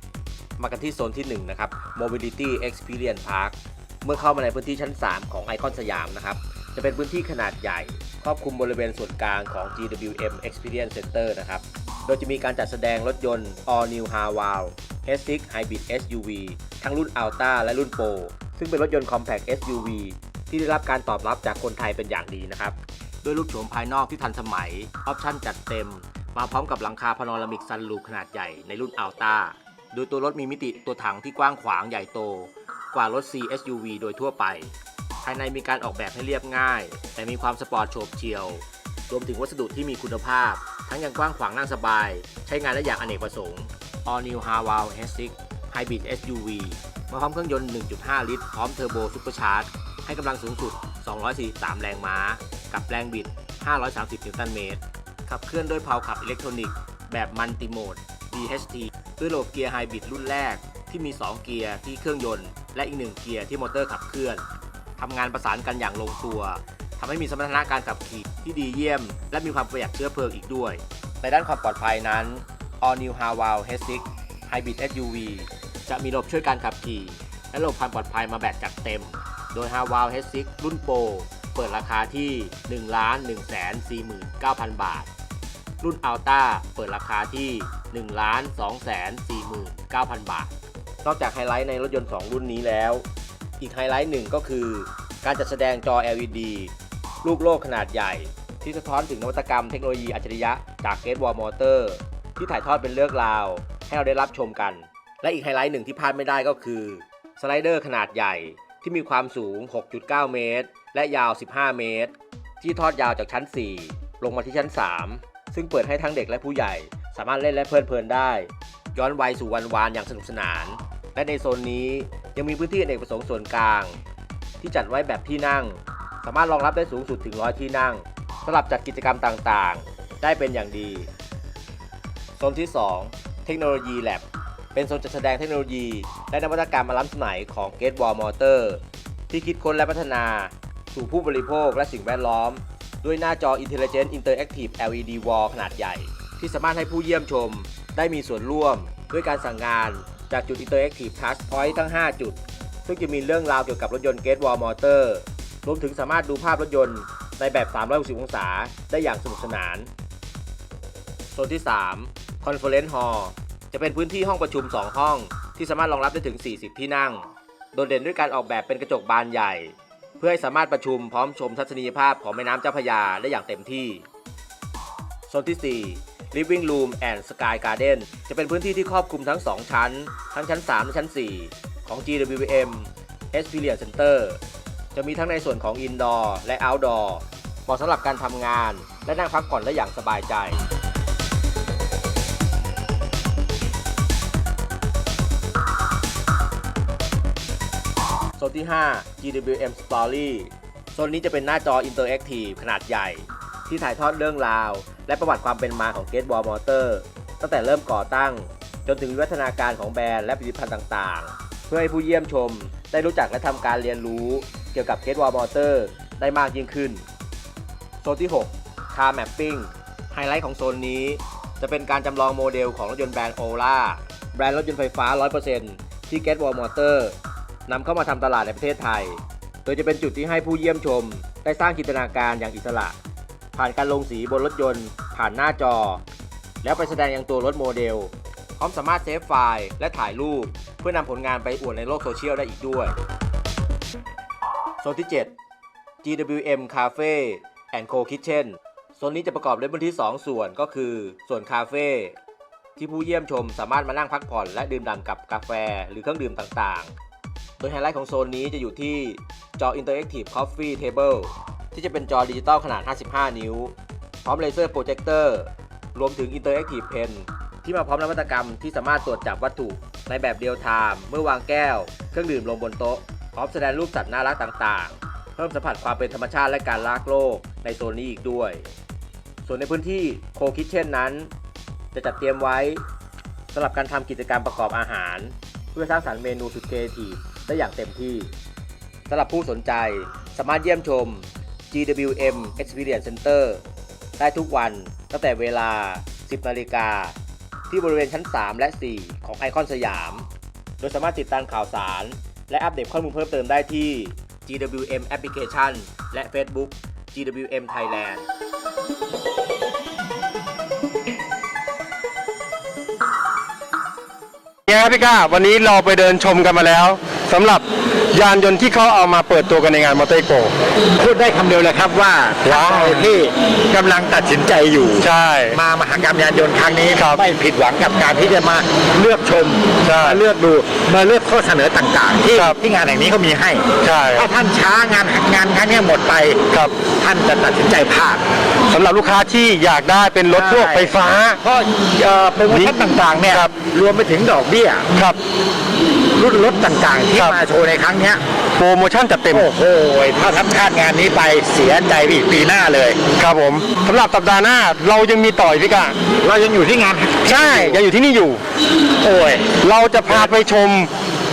มากันที่โซนที่1นะครับ Mobility Experience Park เมื่อเข้ามาในพื้นที่ชั้น 3 ของไอคอนสยามนะครับ จะเป็นพื้นที่ขนาดใหญ่ ครอบคลุมบริเวณส่วนกลางของ GWM Experience Center นะครับ โดยจะมีการจัดแสดงรถยนต์ All New h a w a l S6 Hybrid SUV ทั้งรุ่น Alta และรุ่น Pro ซึ่งเป็นรถยนต์ Compact SUV ที่ได้รับการตอบรับจากคนไทยเป็นอย่างดีนะครับ ด้วยรูปโฉมภายนอกที่ทันสมัย ออปชั่นจัดเต็ม มาพร้อมกับหลังคาพาโนรามิกซันรูฟขนาดใหญ่ในรุ่น Alta โดยตัวรถมีมิติตัวถังที่กว้างขวางใหญ่โต กว่ารถ C SUV โดยทั่วไป ภายในมีการออกแบบให้เรียบง่าย แต่มีความสปอร์ตโฉบเฉี่ยว รวมถึงวัสดุที่มีคุณภาพ ทั้งยังกว้างขวางนั่งสบาย ใช้งานได้อย่างอเนกประสงค์ All New h a w a l S6 Hybrid SUV มาพร้อมเครื่องยนต์ 1.5 ลิตร พร้อมเทอร์โบซุปเปอร์ชาร์จ ให้กำลังสูงสุด 243 แรงม้า กับแรงบิด 530 นิวตันเมตร ขับเคลื่อนด้วยเพลาขับอิเล็กทรอนิกส์ แบบมัลติโหมด DHT ด้วยระบบเกียร์ไฮบริดรุ่นแรก ที่มี 2 เกียร์ที่เครื่องยนต์ และอีก 1 เกียร์ที่มอเตอร์ขับเคลื่อนทำงานประสานกันอย่างลงตัว ทำให้มีสมรรถนะการขับขี่ที่ดีเยี่ยม และมีความประหยัดเชื้อเพลิงอีกด้วย ในด้านความปลอดภัยนั้น All New h a w a l H6 Hybrid SUV จะมีระบบช่วยการขับขี่ และระบบความปลอดภัยมาแบบจัดเต็ม โดย h a w a l H6 รุ่นโปรเปิดราคาที่1ล้าน1แสน49,000 บาท รุ่นอัลต้าเปิดราคาที่1ล้าน2แสน49,000 บาท นอกจากไฮไลท์ในรถยนต์ 2 รุ่นนี้แล้ว อีกไฮไลท์หนึ่งก็คือ การจัดแสดงจอ LED ลูกโลกขนาดใหญ่ ที่สะท้อนถึงนวัตกรรมเทคโนโลยีอัจฉริยะจากเกตวอลมอเตอร์ที่ถ่ายทอดเป็นเรื่องราว ให้เราได้รับชมกัน และอีกไฮไลท์หนึ่งที่พลาดไม่ได้ก็คือ สไลเดอร์ขนาดใหญ่ที่มีความสูง 6.9 เมตร และยาว 15 เมตร ที่ทอดยาวจากชั้น 4 ลงมาที่ชั้น 3 ซึ่งเปิดให้ทั้งเด็กและผู้ใหญ่ สามารถเล่นและเพลิดเพลินได้ ย้อนวัยสู่วันวานอย่างสนุกสนาน และในโซนนี้ยังมีพื้นที่อเนกประสงค์ส่วนกลาง ที่จัดไว้แบบที่นั่ง สามารถรองรับได้สูงสุดถึงร้อยที่นั่งสำหรับจัดกิจกรรมต่างๆ ได้เป็นอย่างดีโซนที่ 2 เทคโนโลยีแลบเป็นโซนจัดแสดงเทคโนโลยี และนวัตกรรมมาล้ำสมัยของ Gate Wall Motor ที่คิดค้นและพัฒนา สู่ผู้บริโภคและสิ่งแวดล้อม ด้วยหน้าจอ Intelligent Interactive LED Wall ขนาดใหญ่ ที่สามารถให้ผู้เยี่ยมชม ได้มีส่วนร่วม ด้วยการสั่งงาน จากจุด Interactive Touch Point ทั้ง 5 จุด ซึ่งจะมีเรื่องราวเกี่ยวกับรถยนต์ Gate Wall Motor รวมถึงสามารถดูภาพรถยนต์ในแบบ 360 องศาได้อย่างสนุกสนาน โซนที่ 3 Conference Hall จะเป็นพื้นที่ห้องประชุม 2 ห้อง ที่สามารถรองรับได้ถึง 40 ที่นั่ง โดดเด่นด้วยการออกแบบเป็นกระจกบานใหญ่ เพื่อให้สามารถประชุมพร้อมชมทัศนียภาพของแม่น้ำเจ้าพระยาได้อย่างเต็มที่ โซนที่ 4 Living Room and Sky Garden จะเป็นพื้นที่ที่ครอบคลุมทั้ง 2 ชั้น ทั้งชั้น 3 และชั้น 4 ของ GWM Experience Center จะมีทั้งในส่วนของ Indoor และ Outdoor เหมาะสำหรับการทำงาน และนั่งพักผ่อนได้อย่างสบายใจโซนที่ 5 GWM Story โซนนี้จะเป็นหน้าจอ Interactive ขนาดใหญ่ ที่ถ่ายทอดเรื่องราว และประวัติความเป็นมาของ Gate Wall Motor ตั้งแต่เริ่มก่อตั้ง จนถึงวิวัฒนาการของแบรนด์และผลิตภัณฑ์ต่างๆ เพื่อให้ผู้เยี่ยมชม ได้รู้จักและทำการเรียนรู้เกี่ยวกับ Gate Wall Motor ได้มากยิ่งขึ้น โซนที่ 6 Car Mapping ไฮไลท์ของโซนนี้ จะเป็นการจำลองโมเดลของรถยนต์แบรนด์โอล่าแบรนด์รถยนต์ไฟฟ้า 100%ที่ Gate Wall Motor นำเข้ามาทำตลาดในประเทศไทย โดยจะเป็นจุดที่ให้ผู้เยี่ยมชม ได้สร้างจินตนาการอย่างอิสระ ผ่านการลงสีบนรถยนต์ ผ่านหน้าจอ แล้วไปแสดงยังตัวรถโมเดล อมสามารถเซฟไฟล์และถ่ายรูป เพื่อนำผลงานไปอวดในโลกโซเชียลได้อีกด้วยโซนที่ 7 GWM Cafe and Co Kitchen โซนนี้จะประกอบด้วยพื้นที่ 2 ส่วนก็คือ ส่วนคาเฟ่ที่ผู้เยี่ยมชมสามารถมานั่งพักผ่อนและดื่มด่ำกับกาแฟหรือเครื่องดื่มต่างๆ โดยไฮไลท์ของโซนนี้จะอยู่ที่จอ Interactive Coffee Table ที่จะเป็นจอดิจิตอลขนาด 55 นิ้ว พร้อมเลเซอร์โปรเจคเตอร์ รวมถึง Interactive Pen ที่มาพร้อมนวัตกรรมที่สามารถตรวจจับวัตถุในแบบเรียลไทม์เมื่อวางแก้ว เครื่องดื่มลงบนโต๊ะพร้อมแสดงรูปสัตว์น่ารักต่างๆ เพิ่มสัมผัสความเป็นธรรมชาติและการรักโลกในโซนนี้อีกด้วย ส่วนในพื้นที่โคคิ t เช่นนั้น จะจัดเตรียมไว้สำหรับการทำกิจกรรมประกอบอาหาร เพื่อสร้างสรรค์เมนูสุดเอทีฟได้อย่างเต็มที่สำหรับผู้สนใจสามารถเยี่ยมชม GWM Experience Center ได้ทุกวันตั้งแต่เวลา 10นาฬิกา ที่บริเวณชั้น 3 และ 4 ของไอคอนสยาม โดยสามารถติดตามข่าวสาร และอัปเดตข้อมูลเพิ่มเติมได้ที่ GWM Application และ Facebook GWM Thailand เนี่ยครับพี่ก้าวันนี้เราไปเดินชมกันมาแล้วสำหรับ ยานยนต์ที่เขาเอามาเปิดตัวกันในงานมอเตอร์โกพูดได้คำเดียวเลยครับว่าว้าวท่านใดที่กำลังตัดสินใจอยู่ ใช่ มามหากรรมยานยนต์ครั้งนี้ครับไม่ผิดหวังกับการที่จะมาเลือกชมใช่มาเลือกดูมาเลือกข้อเสนอต่างๆ ที่ครับที่งานแห่งนี้เขามีให้ใช่ ถ้าท่านช้างานงานครั้งนี้หมดไปครับท่านจะตัดสินใจพลาด สำหรับลูกค้าที่อยากได้เป็นรถพวกไฟฟ้า เพราะเอ่อโปรโมชั่นต่างๆเนี่ยครับ รวมไปถึงดอกเบี้ย ครับ รุ่นรถต่างๆ ที่ครับมาโชว์ในครั้งเนี้ยโปรโมชั่นจัดเต็ม โอ้โหถ้าท่านพลาดงานนี้ไปเสียใจไปอีกปีหน้าเลยครับผมสำหรับสัปดาห์หน้าเรายังมีต่อยพี่ก้าเรายังอยู่ที่งานใช่ยังอยู่ที่นี่อยู่ โอ้ยเราจะพาไปชม